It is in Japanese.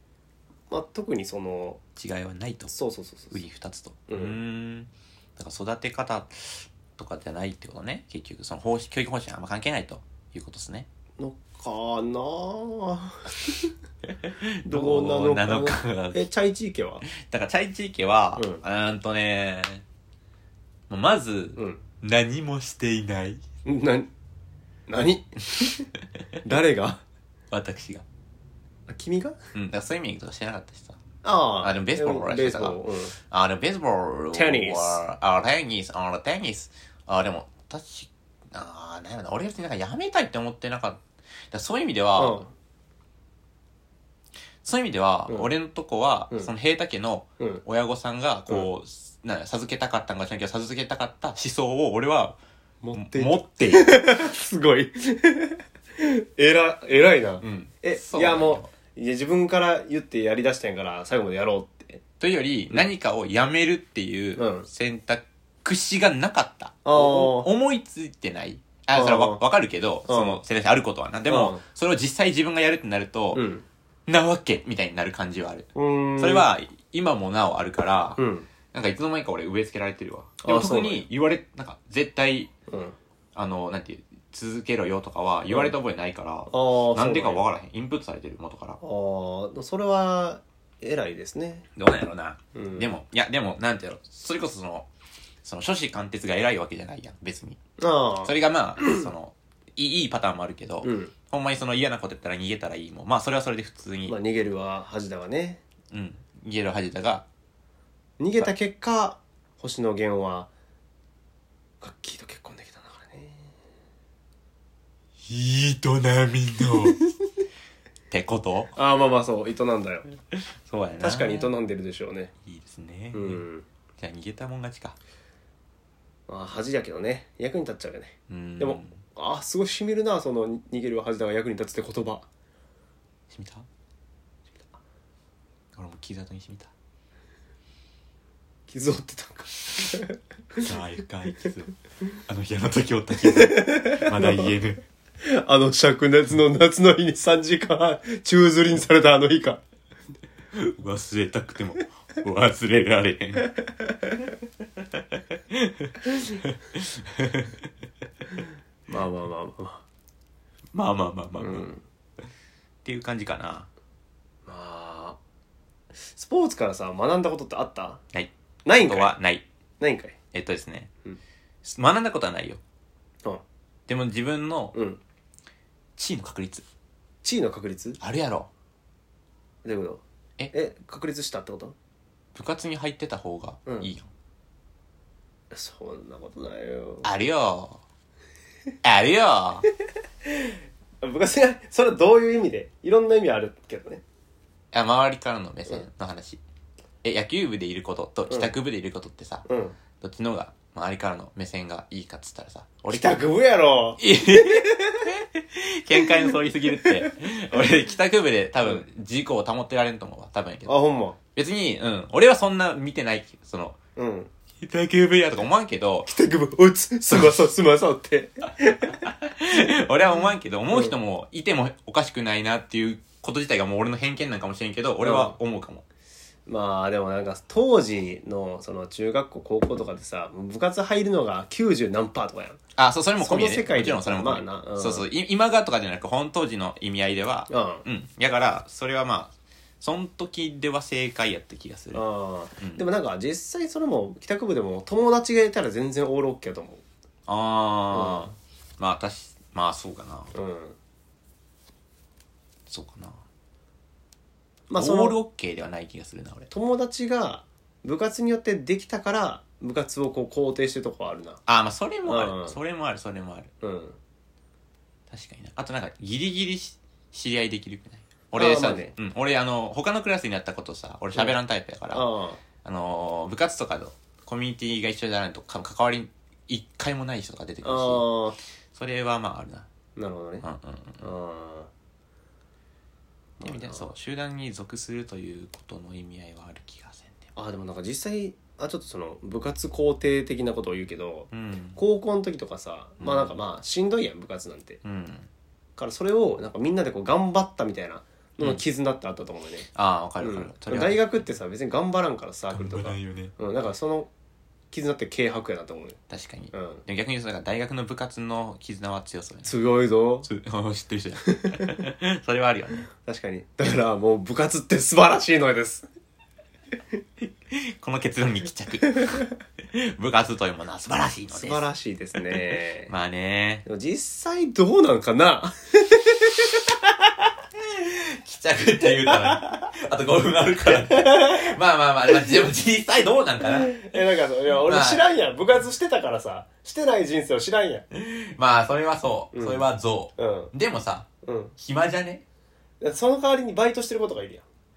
まあ、特にその違いはないとそうそうそうそうウリ二つとうんんだから育て方とかじゃないってことね結局その方針教育方針はあんま関係ないということですねのかなあ どうなのかなどうなのかえチャイチー家はだからチャイチー家は、ううんん、ーんとねまあまず、うん何もしていないな何誰が私があ君がうんだからスイミングとかしてなかったしさあああでもベースボールもらベえーてスたボかール、うんあでもベースボールはテニスあテニスあテニスあでも確かあーなんやろな俺別になんかやめたいって思ってなかっただからそういう意味では、そういう意味では、うん俺のとこは、うんその平太家のうんうん親御さんがこう、なんや授けたかったんかしらんけど授けたかった思想を俺は持ってい持っている、すごいえらえらいな、うん、 えそいうなんやよもういや自分から言ってやりだしたんやから最後までやろうってというより、何かをやめるっていううん選択肢がなかった、あーお思いついてないああーそれはわわかるけど、うんその選択肢あることはなでうんもそれを実際自分がやるってなると、うんなわけみたいになる感じはある、うんそれは今もなおあるから、うんなんかいつの間にか俺植え付けられてるわあーでもそう特なんやに言われなんか絶対うんあのなんていう続けろよとかは言われた覚えないから、ああなんでかわわからへんインプットされてる元からああそれは偉いですねどうなんやろうなうんでも、いや、でも、なんていうの、それこそその、その、諸子貫徹が偉いわけじゃないやん、別に。ああそれがまあ、その、いいいいパターンもあるけど、うんほんまにその嫌なことやったら逃げたらいいもん。まあ、それはそれで普通に、まあ逃げるは恥だわねうん、逃げる恥だが、逃げた結果星野源はガッキーと結婚できたんだからねいいとなみの。ってことああまあまあそう営んだよそうやな。確かに営んでるでしょうねいいですね。うんじゃあ、逃げたもん勝ちか。まあ恥だけどね役に立っちゃうよねうん。でも、ああすごいしみるなその逃げるは恥だが役に立つって言葉しみたしみた俺も傷跡にしみた。 傷を負ってたんか 大解傷。あの日あの時おった傷。まだ言えぬ。あの灼熱の夏の日に3時間半宙吊りにされたあの日か忘れたくても 忘れられへんまあまあまあまあままあまああまあまあ、まあうっんていう感じかなまあスポーツからさ学んだことってあったないないんこかといはないないんかいえっとですね、うん学んだことはないようんでも自分のうん地位の確率地位の確率あるやろどういうことええ確立したってこと部活に入ってた方がいいよ、そんなことないよあるよあるよ部活がそれはどういう意味でいろんな意味あるけどねあ周りからの目線の話、え野球部でいることと帰宅部でいることってさ、うんどっちの方が周りからの目線がいいかっつったらさ俺帰宅部やろ見解の通りすぎるって。俺、帰宅部で多分、事故を保ってられんと思うわ。多分やけあど。ほんま別に、うん。俺はそんな見てない、その、うん帰宅部やとか思わんけど、 帰宅部おいつすまそうすまそうって俺は思わんけど、思う人もいてもおかしくないなっていうこと自体がもう俺の偏見なんかもしれんけど、俺は思うかも。 まあでもなんか当時のその中学校高校とかでさ部活入るのが90何パーとかやんあ、そう、それも込みやそね。の世界でもちろんそれも込み。まあなうんそうそう。い今がとかじゃなく、本当時の意味合いでは、うんうん。だから、それはまあ、その時では正解やった気がする。あーうんでもなんか実際それも帰宅部でも友達がいたら全然オールオッケーだと思ああ、まあ、私、まあ、そうかな。ううんそうかな。まあそオールのオッケーではない気がするな俺友達が部活によってできたから部活をこう肯定してるとこはあるなあーまあそれもある、うんそれもあるそれもあるうん確かになあとなんかギリギリし知り合いできるくない俺あーまさ、あねうん、俺あの他のクラスになったことさ俺喋らんタイプやから、ああのー部活とかのコミュニティが一緒じゃないとか関わり一回もない人とか出てあくるしあそれはまああるなあなるほどねうんうんあうんでみたいなそう集団に属するということの意味合いはある気がせんでもああでもなんか実際あちょっとその部活肯定的なことを言うけどうん高校の時とかさまあなんかまあしんどいやん部活なんてうんからそれをなんかみんなでこう頑張ったみたいなのの絆ってあったと思うよね、ああ、わかるうわんかる。それは大学ってさ別に頑張らんからサークルとかないよね。うん、だからその絆って軽薄やなと思うよ、確かうに。ん、でも逆に言うと、なんか大学の部活の絆は強そうやね。強いぞつ 知ってる人じゃ ん。それはあるよね。確かにだからもう部活って素晴らしいのですこの結論に帰着。 部活というものは素晴らしいのです。素晴らしいです ねまあね。でも実際どうなんかな帰着って言うから、 あと5分あるから。 まあまあまあ、まあ、でも実際どうなんかな。 えなんかそういやまあらんやん部活してたからさしてない人生を知らんやんまあ、それはそう。うんそれは像。うんでもさ、うん暇じゃねその代わりにバイトしてることがいるやん